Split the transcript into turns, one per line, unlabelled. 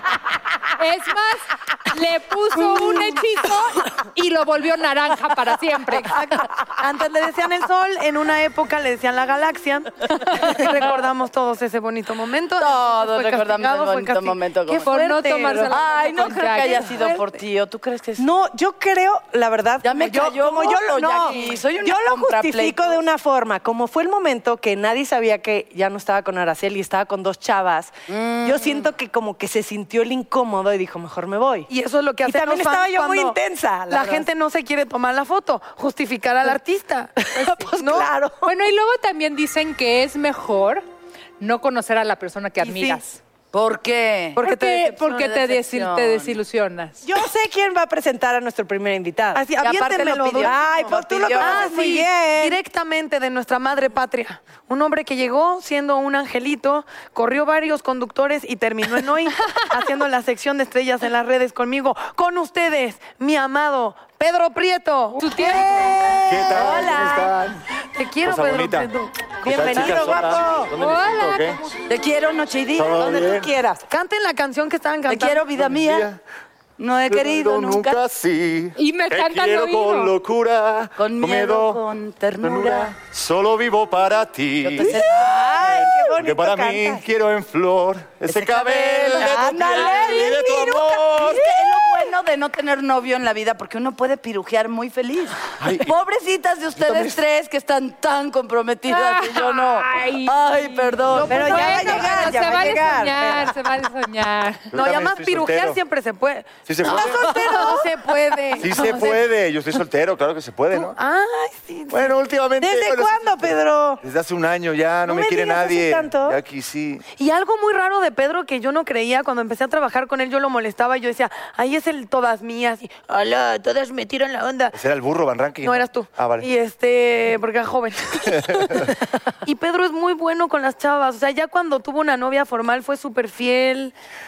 Es más, le puso un hechizo y lo volvió naranja para siempre.
Antes le decían el sol, en una época le decían la galaxia. recordamos todos ese bonito momento.
Todos
Fue
recordamos
castigado,
el
fue
bonito
castig-
momento
Qué
como-
Por no
fuerte.
tomarse la-
Ay, no
con
creo que
Jackie.
haya sido por ti. ¿O tú crees que es...?
No, yo creo, la verdad,
Ya me
como yo,
cayó
como yo
gordo,
lo, no,
Jackie. Soy una
yo lo
comprapleitos.
justifico de una forma. Como fue el momento que nadie sabía que ya no estaba con Araceli, estaba con dos chavas,
Mm.
yo siento que como que se sintió el incómodo y dijo, mejor me voy.
Y eso es lo que
Y
hacen
también
los fans
estaba yo muy
cuando
intensa, la
La,
verdad.
gente no se quiere tomar la foto, justificar al artista.
Pues claro.
Bueno, y luego también dicen que es mejor no conocer a la persona que
sí.
admiras.
¿Por qué?
Por- Porque te
porque
decepciona.
te, desil- te desilusionas.
Yo sé quién va a presentar a nuestro primer invitado.
Así,
Y aparte
aviéntenmelo,
lo pidió.
Dulce.
Ay, pues
Lo
tú lo
pidió.
conoces
Ah,
muy
sí,
bien.
directamente de nuestra madre patria. Un hombre que llegó siendo un angelito, corrió varios conductores y terminó en hoy haciendo la sección de estrellas en las redes conmigo. Con ustedes, mi amado Pedro Prieto.
Su tiempo.
¿Qué tal?
Hola.
¿Cómo están?
Te quiero,
Cosa
Pedro
bonita.
Prieto.
¿Qué tal,
Bienvenido,
chicas? Hola.
guapo.
¿Dónde me siento,
Hola,
o qué?
Te quiero, noche y día.
Todo
¿Dónde
Donde
bien.
tú quieras.
Canten la canción que estaban
Te
cantando.
quiero, vida mía.
día.
No he querido nunca.
sí.
Y me
Te
canta al
quiero
oído.
con locura,
Con miedo, con ternura.
Solo vivo para ti.
Yo te sé-
Ay, qué bonito
Porque para mí
cantas.
quiero en flor ese
Ese cabello.
cabello de tu
Ándale,
piel y de tu amor.
Es que es lo bueno de no tener novio en la vida, porque uno puede pirujear muy feliz.
Ay, y-
Pobrecitas de ustedes tres que están tan comprometidas y yo no.
Ay. pues
Ay, perdón.
Pero ya va a
Bueno,
llegar,
pero
ya
se
va a
vale
llegar.
soñar, se vale soñar.
Yo
No, y
también
además
estoy
pirujear
soltero.
siempre se puede.
Sí se puede.
No se puede.
Sí se puede. Yo estoy soltero, claro que se puede, ¿no?
Ay, sí.
Bueno, últimamente.
¿Desde
bueno,
cuándo, Pedro?
Desde hace un año ya, no,
No
me,
me
quiere
digas, ¿hace
nadie.
tanto?
Ya aquí sí.
Y algo muy raro de Pedro que yo no creía cuando empecé a trabajar con él, yo lo molestaba y yo decía, ahí es el todas mías. Y, hola, todas me tiran la onda.
Ese era el burro, Van Ranking.
No eras tú.
Ah, vale.
Y este, porque era joven. y Pedro es muy bueno con las chavas. O sea, ya cuando tuvo una novia formal fue súper fiel.